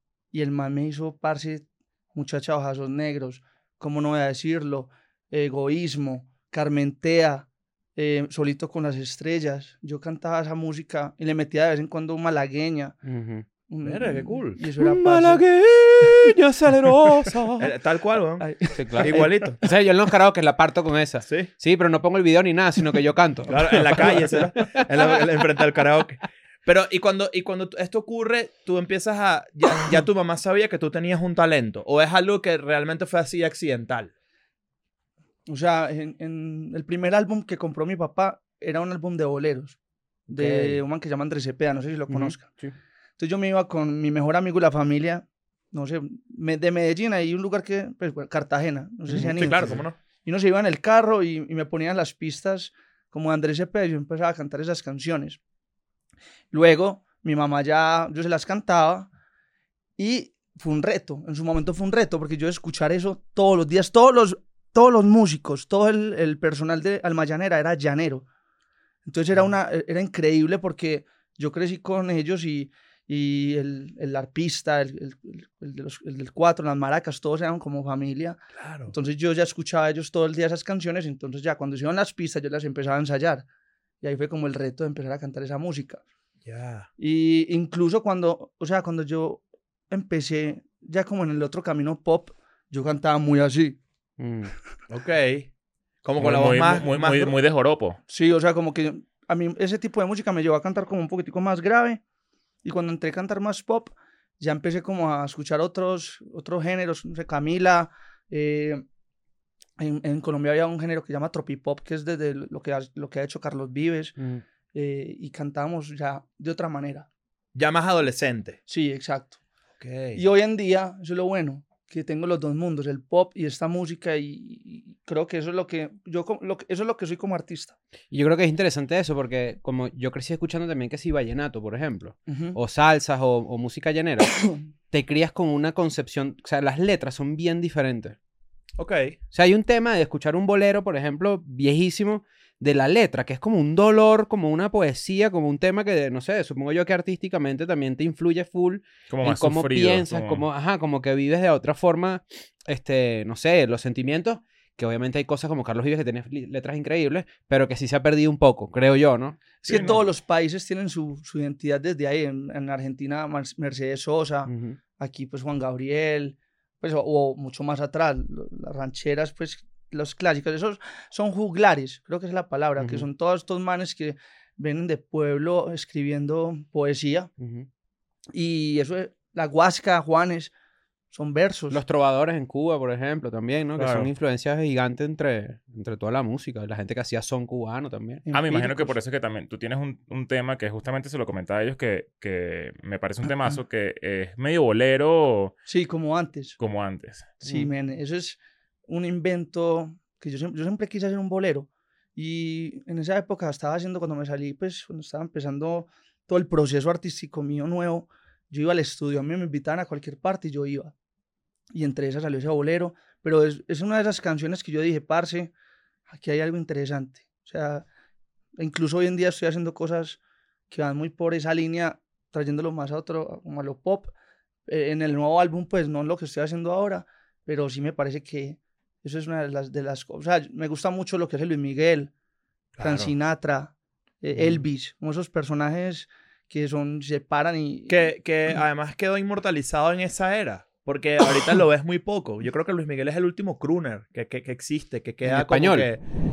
Y el man me hizo, parce, muchacha ojazos negros. ¿Cómo no voy a decirlo? Egoísmo, Carmentea, eh, Solito con las estrellas. Yo cantaba esa música y le metía de vez en cuando malagueña. Un- Mira, qué cool. Y eso era. Malagueña salerosa. Tal cual, weón. Sí, claro. Igualito. O sea, yo en los karaoke la parto con esa. Sí. Sí, pero no pongo el video ni nada, sino que yo canto. Claro, en la calle, ¿será? En la, enfrente del karaoke. Pero, y cuando, y cuando esto ocurre, tú empiezas a. Ya, ya tu mamá sabía que tú tenías un talento. ¿O es algo que realmente fue así accidental? O sea, en, en el primer álbum que compró mi papá era un álbum de boleros. De un man que se llama Andrés Cepeda, no sé si lo conozcan. sí. Entonces yo me iba con mi mejor amigo y la familia, no sé, me- de Medellín, hay un lugar que, pues, bueno, Cartagena, no sé si han Sí, ido. claro, cómo no. Y uno se iba en el carro y, y me ponían las pistas como Andrés Cepeda y yo empezaba a cantar esas canciones. Luego, mi mamá ya, yo se las cantaba y fue un reto, en su momento fue un reto, porque yo escuchar eso todos los días, todos los, todos los músicos, todo el, el personal de Almayanera era llanero. Entonces era, una, era increíble porque yo crecí con ellos y, y el, el arpista, el, el- el- de los- el del cuatro, las maracas, todos eran como familia. Claro. Entonces yo ya escuchaba a ellos todo el día esas canciones, entonces ya cuando se iban las pistas yo las empezaba a ensayar. Y ahí fue como el reto de empezar a cantar esa música. Ya. Y incluso cuando, o sea, cuando yo empecé ya como en el otro camino pop, yo cantaba muy así. Mm. Ok. Como Muy, con la voz muy, más. muy, más muy, muy de joropo. Sí, o sea, como que a mí ese tipo de música me llevó a cantar como un poquitico más grave Y cuando entré a cantar más pop, ya empecé como a escuchar otros, otros géneros, no sé, Camila. eh, en, en Colombia había un género que se llama tropipop, que es desde lo que, ha- lo que ha hecho Carlos Vives. Mm. eh, y cantábamos ya de otra manera. Ya más adolescente. Sí, exacto. Ok. Y hoy en día, eso es lo bueno, que tengo los dos mundos, el pop y esta música, y, y creo que eso es lo que yo, lo eso es lo que soy como artista. Y yo creo que es interesante eso porque como yo crecí escuchando también que si vallenato, por ejemplo, Ujú. o salsas o, o música llanera, te crías con una concepción, o sea, las letras son bien diferentes. Ok. O sea, hay un tema de escuchar un bolero, por ejemplo, viejísimo, de la letra, que es como un dolor, como una poesía, como un tema que, no sé, supongo yo que artísticamente también te influye full Como en cómo sufrido, piensas, como... ajá, como que vives de otra forma, este, no sé, los sentimientos, que obviamente hay cosas como Carlos Vives que tiene letras increíbles, pero que sí se ha perdido un poco, creo yo, ¿no? Es que Sí, no. todos los países tienen su, su identidad desde ahí. En, en Argentina, Mercedes Sosa, aquí pues Juan Gabriel, pues, o, o mucho más atrás, las rancheras, pues los clásicos, esos son juglares, creo que es la palabra, que Ujú. son todos estos manes que vienen de pueblo escribiendo poesía. Ujú. Y eso es, la Huasca, Juanes, son versos. Los trovadores en Cuba, por ejemplo, también, ¿no? Que Claro. son influencias gigantes entre, entre toda la música. La gente que hacía son cubano también. Ah, me imagino que por empíricos. eso es que también tú tienes un, un tema que justamente se lo comentaba a ellos que, que me parece un temazo que es medio bolero Sí, como antes. como antes. Sí, Mm. men, eso es un invento que yo siempre, quise hacer un bolero. Y en esa época estaba haciendo, cuando me salí, pues cuando estaba empezando todo el proceso artístico mío nuevo, yo iba al estudio, a mí me invitaban a cualquier parte y yo iba. Y entre esas salió ese bolero, pero es, es una de esas canciones que yo dije, parce, aquí hay algo interesante. O sea, incluso hoy en día estoy haciendo cosas que van muy por esa línea, trayéndolo más a otro, como a lo pop. Eh, en el nuevo álbum, pues no lo que estoy haciendo ahora, pero sí me parece que eso es una de las, de las cosas. O sea, me gusta mucho lo que hace Luis Miguel, Frank Claro. Sinatra, eh, Mm. Elvis, como esos personajes que son, se paran y... Que, que además quedó inmortalizado en esa era. Porque ahorita lo ves muy poco. Yo creo que Luis Miguel es el último crooner que, que, que existe, que queda como español. que-